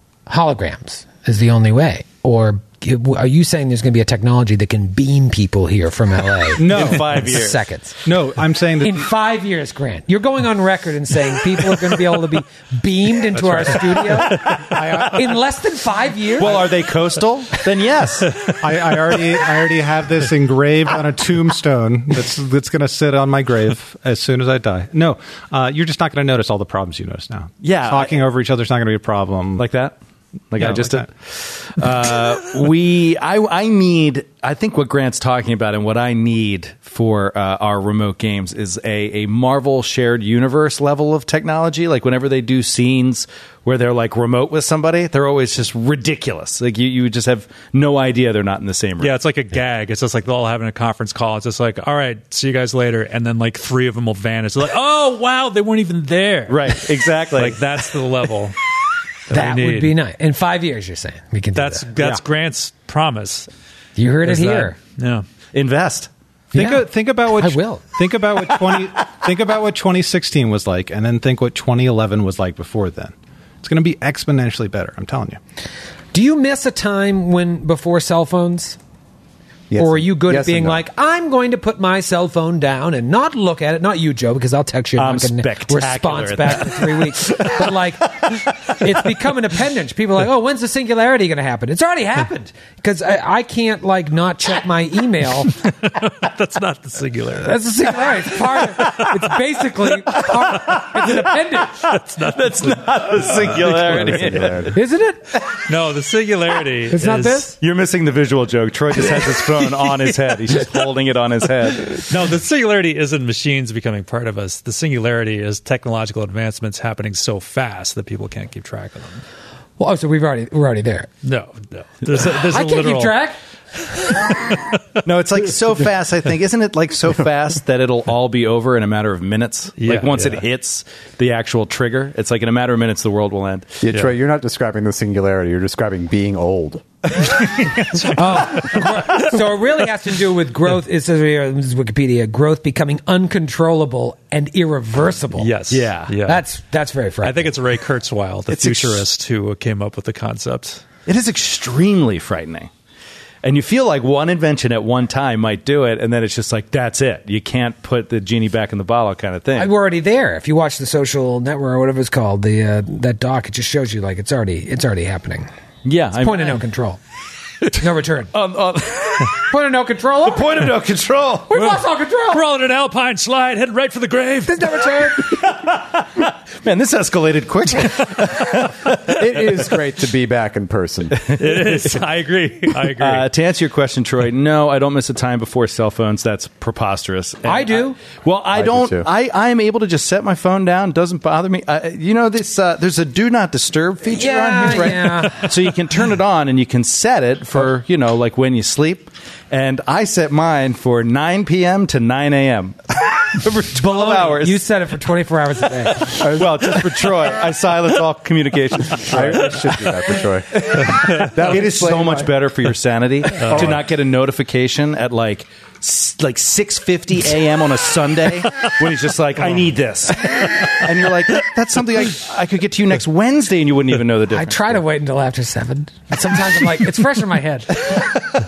Holograms is the only way. or uh, are you saying there's going to be a technology that can beam people here from LA? No. in Five years. Seconds. No, I'm saying In that five years, Grant, you're going on record and saying people are going to be able to be beamed into our uh, studio in less than five years. Well, are they coastal? then yes. I, I already I already have this engraved on a tombstone that's that's going to sit on my grave as soon as I die. No, uh, you're just not going to notice all the problems you notice now. Yeah, talking over each other is not going to be a problem. Like that? Like Yeah, I just like did? uh, we I I need I think what Grant's talking about and what I need for uh, our remote games is a a Marvel shared universe level of technology. Like whenever they do scenes where they're like remote with somebody, they're always just ridiculous. Like you you just have no idea they're not in the same room. Yeah, it's like a gag. It's just like they're all having a conference call. It's just like, all right, see you guys later. And then like three of them will vanish. They're like, oh, wow, they weren't even there. Right, exactly. Like that's the level. that we would need. be nice. In five years, you're saying we can. do That's that. that's Grant's promise. you heard it Is that- here. yeah. Invest. Think, Yeah. o- think about what I will. think about what twenty think about what 2016 was like, and then think what 2011 was like before then. It's going to be exponentially better. I'm telling you. Do you miss a time when before cell phones? Yes or are and- you good yes at being and no. like, I'm going to put my cell phone down and not look at it? Not you, Joe, because I'll text you and I'm not get a spectacular response at back in three weeks. But like, it's become an appendage. People are like, oh, when's the singularity going to happen? It's already happened because I, I can't like not check my email. That's not the singular. That's a singularity. It's part. Of, it's basically part. It's an appendage, That's not a singularity. Singularity. isn't it? No, the singularity. It's not this. You're missing the visual joke. Troy just has his phone on his head. He's just holding it on his head. No, the singularity isn't machines becoming part of us. The singularity is technological advancements happening so fast that people can't keep track of them. Well, oh, so we've already we're already there. No, no. There's a, there's a I can't literal, keep track. No, it's like so fast, I think. Isn't it like so fast that it'll all be over in a matter of minutes? Yeah, like once yeah. it hits the actual trigger, it's like in a matter of minutes the world will end. Yeah, Troy, you're not describing the singularity. You're describing being old. so it really has to do with growth. It says here, this is Wikipedia: growth becoming uncontrollable and irreversible. Yes. Yeah. Yeah. that's that's very I frightening. think it's Ray Kurzweil, the It's ex- futurist who came up with the concept. It is extremely frightening. And you feel like one invention at one time might do it, and then it's just like, that's it. You can't put the genie back in the bottle kind of thing. I'm already there. If you watch the social network or whatever it's called, the uh, that doc, it just shows you like it's already it's already happening. yeah. I'm- Point of no control, no return. Um, um, Point of no control. over. point of no control. We've lost all control. Rolling an alpine slide, headed right for the grave. There's no return. Man, this escalated quick. It is great to be back in person. It is. I agree. I agree. Uh, to answer your question, Troy, no, I don't miss a time before cell phones. That's preposterous. And I do. well, I, I do don't. too. I, I am able to just set my phone down. Doesn't bother me. Uh, you know this. Uh, there's a do not disturb feature on Yeah, here, right? yeah. So you can turn it on and you can set it for you know like when you sleep. And I set mine for 9 p.m. to 9 a.m. for 12 hours. You said it for 24 hours a day. well, just for Troy, I silence all communications. from Troy. I should do that for Troy. That it is so much better for your sanity to not get a notification at like s- like 6:50 a.m. on a Sunday when it's just like I need this, and you're like that's something I I could get to you next Wednesday and you wouldn't even know the I difference. try to wait until after seven. Sometimes I'm like, it's fresh in my head.